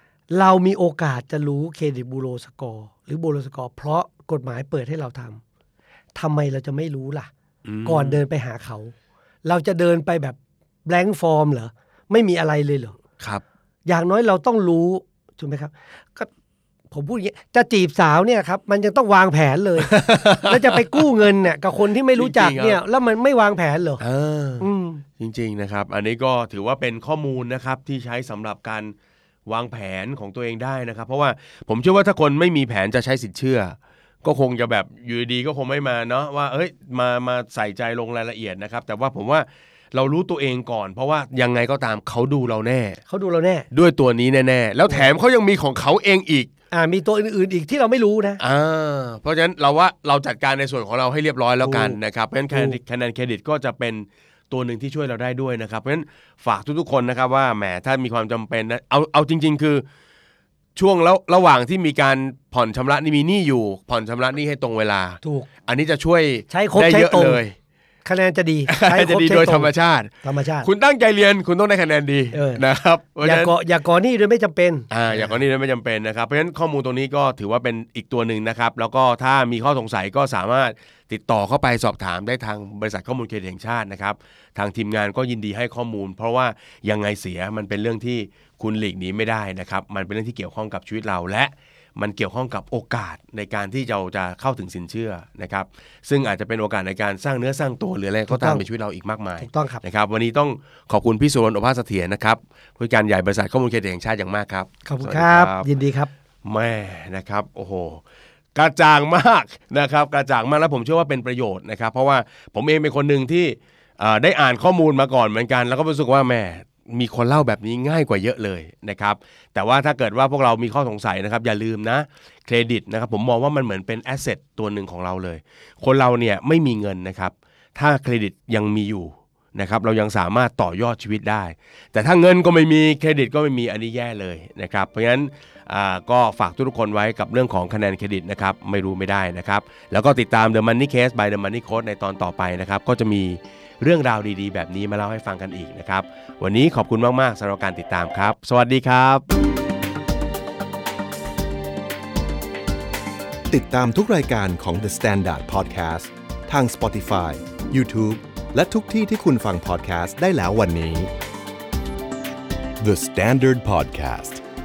เรามีโอกาสจะรู้เครดิตบูโรสกอร์หรือบูโรสกอร์เพราะกฎหมายเปิดให้เราทำทำไมเราจะไม่รู้ล่ะ ม ก่อนเดินไปหาเขา เราจะเดินไปแบบ blank form เหรอ ไม่มีอะไรเลยเหรอ ครับ อย่างน้อยเราต้องรู้ถูกไหมครับก็ผมพูดอย่างนี้ยจะจีบสาวเนี่ยครับ มันยังต้องวางแผน เลย แล้วจะไปกู้เงินเนี่ยกับคนที่ไม่รู้จัก จริงๆ เนี่ย แล้วมันไม่วางแผนเหรอ เออ อืม จริงๆนะครับ อันนี้ก็ถือว่าเป็นข้อมูลนะครับที่ใช้สำหรับการวางแผนของตัวเองได้นะครับ เพราะว่าผมเชื่อว่าถ้าคนไม่มีแผนจะใช้สินเชื่อ ก็คงจะแบบอยู่ดีๆก็คงไม่มาเนาะว่าเอ้ยมามาใส่ใจลงรายละเอียดนะครับ แต่ว่าผมว่าเรารู้ตัวเองก่อน เพราะว่ายังไงก็ตามเขาดูเราแน่ เขาดูเราแน่ ด้วยตัวนี้แน่ๆแล้วแถมเขายังมีของเขาเองอีก อ่า มีตัวอื่นๆอีกที่เราไม่รู้นะ อ่าเพราะฉะนั้นเราว่าเราจัดการในส่วนของเราให้เรียบร้อยแล้วกัน ถูก นะครับเพราะฉะนั้น ถู คะแน ก นคะแนนเครดิตก็จะเป็นตัวหนึ่งที่ช่วยเราได้ด้วยนะครับ เพราะฉะนั้นฝากทุกๆคนนะครับว่าแหมถ้ามีความจำเป็นนะเอาเอาจริง ๆ คือช่วงแล้วระหว่างที่มีการผ่อนชำระนี่มีหนี้อยู่ ผ่อนชำระหนี้ให้ตรงเวลา ถูก อันนี้จะช่วย ใช้ครบ ได้ ใช้ เยอะ ตรง เลย คะแนนจะ ดีใช้ครบ จะดี ใช้ โดย ต ธรรมชาติ ธรรมชาติ คุณตั้งใจเรียนคุณต้องได้คะแนนดี เออ นะครับเพราะ อ ฉะ ย่า นั้น ก่ออย่าก่อหนี้โดยไม่จำเป็น อ่าอย่างกรณีนั้นไม่จำเป็นนะครับ เพราะฉะนั้นข้อมูลตรงนี้ก็ถือว่าเป็นอีกตัวหนึ่งนะครับ แล้วก็ถ้ามีข้อสงสัยก็สามารถติดต่อเข้าไปสอบถามได้ทางบริษัทข้อมูลเครดิตแห่งชาตินะครับ ทางทีมงานก็ยินดีให้ข้อมูล เพราะว่ายังไงเสียมันเป็นเรื่องที่คุณหลีกหนีไม่ได้นะครับ มันเป็นเรื่องที่เกี่ยวข้องกับชีวิตเราและ มันเกี่ยวข้องกับโอกาสในการที่เราจะเข้าถึงสินเชื่อนะครับ ซึ่งอาจจะเป็นโอกาสในการสร้างเนื้อสร้างตัวหรืออะไรก็ตามในชีวิตเราอีกมากมาย ถูกต้องครับ นะครับวันนี้ต้องขอบคุณพี่สุวรรณโอภาสเสถียรนะครับผู้จัดการใหญ่บริษัทข้อมูลเครดิตแห่งชาติอย่างมากครับ ขอบคุณ สวัส ค ดี รับ ยินดีครับ แม่นะครับโอ้โหกระจ่างมากนะครับกระจ่างมากแล้วผมเชื่อว่าเป็นประโยชน์นะครับ เพราะว่าผมเองเป็นคนหนึ่งที่เอ่อได้อ่านข้อมูลมาก่อนเหมือนกัน แล้วก็รู้สึกว่าแหม่มีคนเล่าแบบนี้ง่ายกว่าเยอะเลยนะครับ แต่ว่าถ้าเกิดว่าพวกเรามีข้อสงสัยนะครับ อย่าลืมนะเครดิตนะครับ ผมมองว่ามันเหมือนเป็นแอสเซทตัวหนึ่งของเราเลย คนเราเนี่ยไม่มีเงินนะครับ ถ้าเครดิตยังมีอยู่ นะครับเรายังสามารถต่อยอดชีวิตได้ แต่ถ้าเงินก็ไม่มีเครดิตก็ไม่มีอันนี้แย่เลยนะครับเพราะฉะนั้นอ่าก็ฝากทุกๆคนไว้กับเรื่องของคะแนนเครดิตนะครับไม่รู้ไม่ได้นะครับแล้วก็ติดตาม The Money Case by The Money Coach ในตอนต่อไปนะครับก็จะมีเรื่องราวดีๆ แบบนี้มาเล่าให้ฟังกันอีกนะครับวันนี้ขอบคุณมากๆสำหรับการติดตามครับ สวัสดีครับ ติดตามทุกรายการของ The Standard Podcast ทาง Spotify, YouTube และทุกที่ที่คุณฟัง podcast ได้แล้ววันนี้ The Standard Podcast